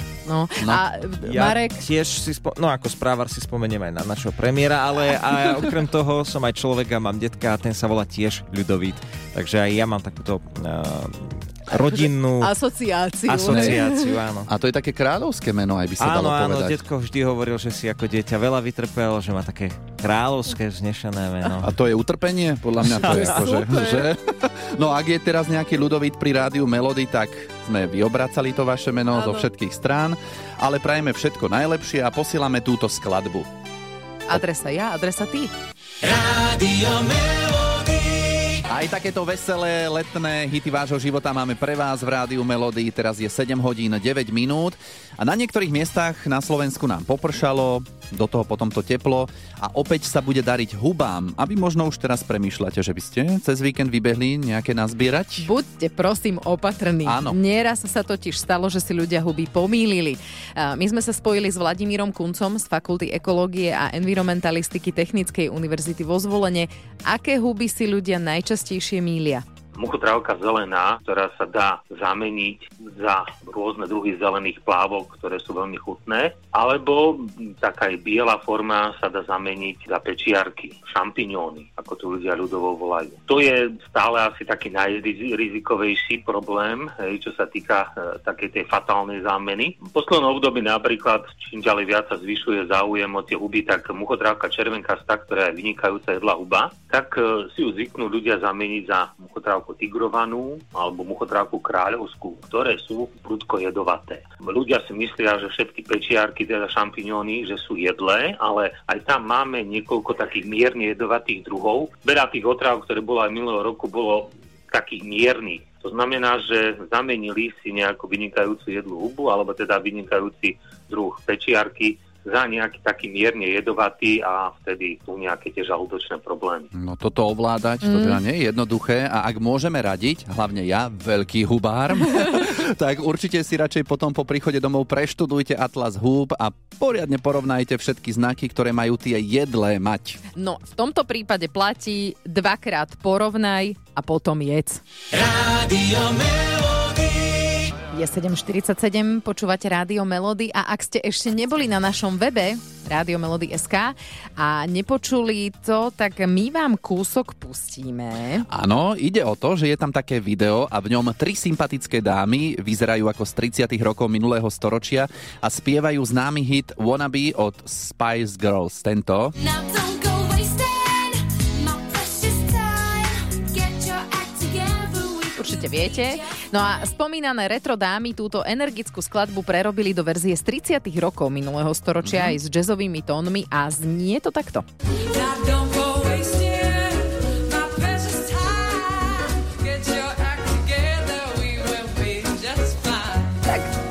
No. No. A Ja Marek, tiež si, spo- no ako správar si spomeniem aj na našho premiéra, ale a okrem toho som aj človek a mám detka a ten sa volá tiež Ľudovít. Takže aj ja mám takúto uh, rodinnú asociáciu. asociáciu, áno. A to je také kráľovské meno, aj by sa Áno, dalo áno, povedať. detko vždy hovoril, že si ako dieťa veľa vytrpel, že má také kráľovské vznešené meno. A to je utrpenie? Podľa mňa to je akože, že? No ak je teraz nejaký ľudovít pri rádiu Melody, tak sme vyobracali to vaše meno Áno. zo všetkých strán, ale prajeme všetko najlepšie a posielame túto skladbu. Adresa ja, adresa ty. Rádio Melody. Aj takéto veselé letné hity vášho života máme pre vás v rádiu Melody. Teraz je 7 hodín 9 minút a na niektorých miestach na Slovensku nám popršalo, do toho potom to teplo a opäť sa bude dariť hubám. A vy možno už teraz premýšľate, že by ste cez víkend vybehli nejaké nazbierať? Buďte prosím opatrní. Áno. Nieraz sa totiž stalo, že si ľudia huby pomýlili. My sme sa spojili s Vladimírom Kuncom z Fakulty ekológie a environmentalistiky Technickej univerzity vo Zvolene. Aké huby si ľudia najčastejšie mília? Muchotrávka zelená, ktorá sa dá zameniť za rôzne druhy zelených plávok, ktoré sú veľmi chutné, alebo taká aj biela forma sa dá zameniť za pečiarky, šampiňóny, ako to ľudia ľudovo volajú. To je stále asi taký najrizikovejší problém, hej, čo sa týka e, takej tej fatálnej zámeny. V poslednom období napríklad, čím ďalej viac sa zvyšuje záujem o tie huby, tak muchotrávka červenkastá, ktorá je vynikajúca jedla huba, tak e, si ju zvyknú ľudia zameniť za muchotrávku tigrovanú alebo muchotrávku kráľovskú, ktoré sú prudko jedovaté. Ľudia si myslia, že všetky pečiarky, teda šampiňóny, že sú jedlé, ale aj tam máme niekoľko takých mierne jedovatých druhov. Veľa tých otráv, ktoré bolo aj minulého roku, bolo takých miernych. To znamená, že zamenili si nejakú vynikajúcu jedlú hubu, alebo teda vynikajúci druh pečiarky za nejaký taký mierne jedovatý a vtedy sú nejaké tie žalúdočné problémy. No toto ovládať, to teda nie je jednoduché a ak môžeme radiť, hlavne ja, veľký hubár, tak určite si radšej potom po príchode domov preštudujte Atlas húb a poriadne porovnajte všetky znaky, ktoré majú tie jedlé mať. No, v tomto prípade platí dvakrát porovnaj a potom jedz. Rádio Melody. Je 7.47, počúvate Rádio Melody a ak ste ešte neboli na našom webe Rádio Melody SK a nepočuli to, tak my vám kúsok pustíme. Áno, ide o to, že je tam také video a v ňom tri sympatické dámy vyzerajú ako z 30 rokov minulého storočia a spievajú známy hit Wannabe od Spice Girls. Tento. Určite viete. No a spomínané retro dámy túto energickú skladbu prerobili do verzie z 30 rokov minulého storočia aj s jazzovými tónmi a znie to takto. Now